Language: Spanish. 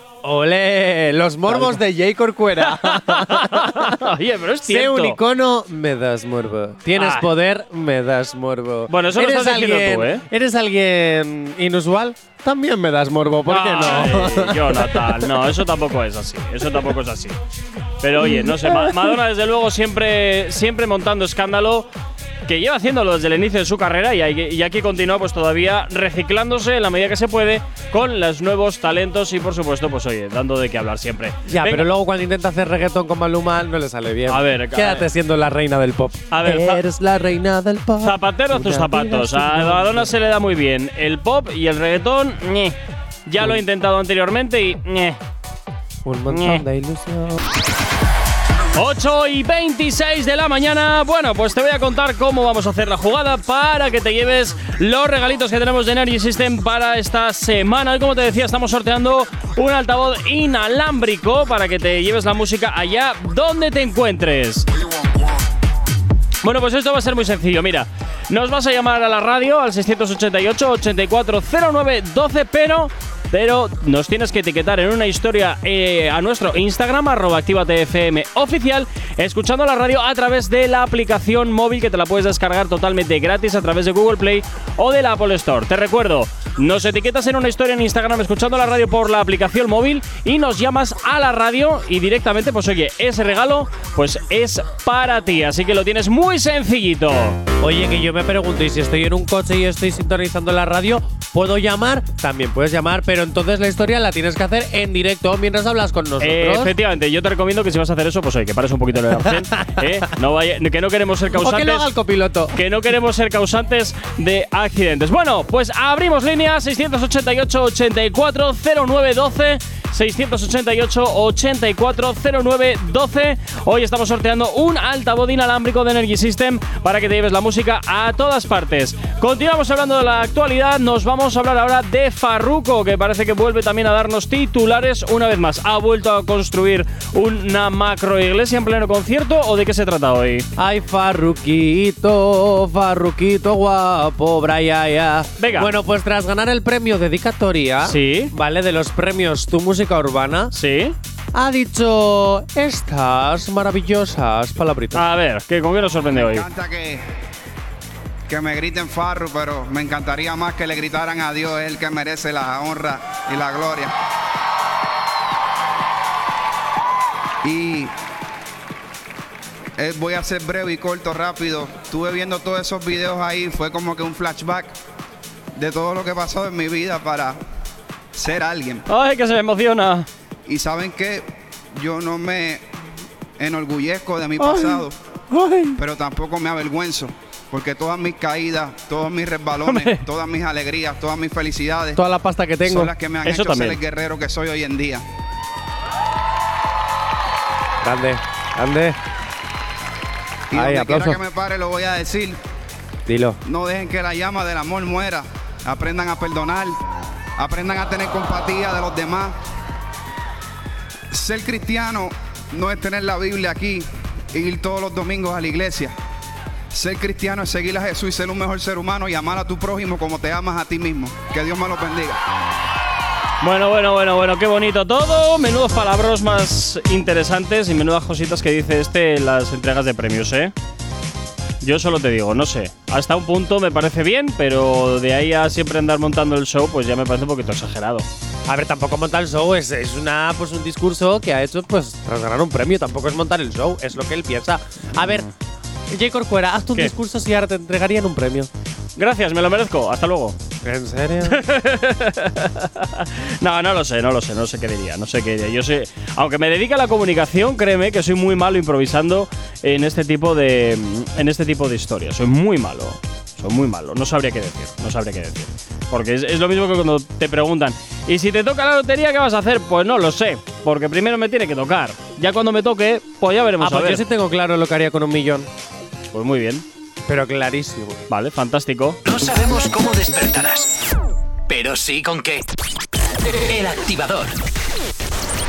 ¡Ole! Los morbos de Jay Corcuera. Oye, pero es Sé cierto. un icono, me das morbo. Tienes Ah. poder, me das morbo. Bueno, eso lo ¿Eres estás diciendo alguien- tú, ¿eh? ¿Eres alguien inusual? También me das morbo, ¿por qué no? Ay, Jonathan, no, eso tampoco es así. Eso tampoco es así. Pero oye, no sé, Ma- Madonna desde luego siempre, siempre montando escándalo, que lleva haciéndolo desde el inicio de su carrera y, hay- y aquí continúa pues todavía reciclándose en la medida que se puede con los nuevos talentos y por supuesto pues oye, dando de qué hablar siempre. Ya, Venga. pero luego cuando intenta hacer reggaetón con Maluma no le sale bien. A ver, quédate a ver. siendo la reina del pop. A ver, za- eres la reina del pop. Zapatero a tus Una zapatos. vida A sin Madonna nombre. se le da muy bien el pop y el reggaetón. ñe. Ya lo he intentado anteriormente y. ñe. Un Ñe. montón de ilusión. 8 y 26 de la mañana. Bueno, pues te voy a contar cómo vamos a hacer la jugada para que te lleves los regalitos que tenemos de Energy System para esta semana. Y como te decía, estamos sorteando un altavoz inalámbrico para que te lleves la música allá donde te encuentres. Bueno, pues esto va a ser muy sencillo. Mira, nos vas a llamar a la radio al 688-8409-12, pero, pero nos tienes que etiquetar en una historia eh, a nuestro Instagram, arroba activatfm oficial, escuchando la radio a través de la aplicación móvil que te la puedes descargar totalmente gratis a través de Google Play o de la Apple Store. Te recuerdo, nos etiquetas en una historia en Instagram escuchando la radio por la aplicación móvil y nos llamas a la radio y directamente, pues oye, ese regalo pues es para ti. Así que lo tienes muy sencillito. Oye, que yo me pregunto, y si estoy en un coche y estoy sintonizando la radio, ¿puedo llamar? También puedes llamar, pero entonces la historia la tienes que hacer en directo mientras hablas con nosotros. Eh, efectivamente, yo te recomiendo que si vas a hacer eso, pues oye, que pares un poquito el arcén, ¿eh? no vaya, que no queremos ser o causantes. que lo haga el copiloto. que no queremos ser causantes de accidentes. Bueno, pues abrimos línea 688-8409-12. 688-8409-12. Hoy estamos sorteando un altavoz inalámbrico de Energy System para que te lleves la música a todas partes. Continuamos hablando de la actualidad. Nos vamos a hablar ahora de Farruko, que parece que vuelve también a darnos titulares una vez más. ¿Ha vuelto a construir una macro iglesia en pleno concierto o de qué se trata hoy? Ay, Farruquito, Farruquito guapo, brayaya. Venga. Bueno, pues tras ganar el premio Dedicatoria, Sí. ¿vale? De los premios Tu Música Urbana, ¿Sí? ha dicho estas maravillosas palabritas. A ver, ¿qué, ¿con qué nos sorprende hoy? Me encanta que, que me griten Farru, pero me encantaría más que le gritaran a Dios, es el que merece la honra y la gloria. Y eh, voy a ser breve y corto, rápido. Estuve viendo todos esos videos ahí, fue como que un flashback de todo lo que pasó en mi vida para ser alguien. Ay, que se me emociona. Y saben que yo no me enorgullezco de mi pasado, pero tampoco me avergüenzo, porque todas mis caídas, todos mis resbalones, Hombre. todas mis alegrías, todas mis felicidades Toda la pasta que tengo. son las que me han Eso hecho también. ser el guerrero que soy hoy en día. Grande, grande. Y Ahí, donde aplauso. quiera que me pare lo voy a decir. Dilo. No dejen que la llama del amor muera. Aprendan a perdonar. Aprendan a tener compatía de los demás. Ser cristiano no es tener la Biblia aquí e ir todos los domingos a la iglesia. Ser cristiano es seguir a Jesús y ser un mejor ser humano y amar a tu prójimo como te amas a ti mismo. Que Dios me los bendiga. Bueno, bueno, bueno, bueno, qué bonito todo. Menudos palabras más interesantes y menudas cositas que dice este en las entregas de premios, ¿eh? Yo solo te digo, no sé. Hasta un punto me parece bien, pero de ahí a siempre andar montando el show, pues ya me parece un poquito exagerado. A ver, tampoco montar el show es, es una, pues, un discurso que ha hecho pues, tras ganar un premio. Tampoco es montar el show, es lo que él piensa. A ver, J. Corcuera, haz tu ¿Qué? discurso si ahora te entregarían un premio. Gracias, me lo merezco. Hasta luego. ¿En serio? No, no lo sé, no lo sé, no sé qué diría, no sé qué diría. Yo sé, aunque me dedique a la comunicación, créeme que soy muy malo improvisando en este tipo de en este tipo de historias. Soy muy malo. Soy muy malo, no sabría qué decir, no sabría qué decir. Porque es, es lo mismo que cuando te preguntan, ¿y si te toca la lotería qué vas a hacer? Pues no lo sé, porque primero me tiene que tocar. Ya cuando me toque, pues ya veremos ah, a pues ver. yo sí tengo claro lo que haría con un millón. Pues muy bien. Pero clarísimo. Vale, fantástico. No sabemos cómo despertarás, pero sí con qué. El activador.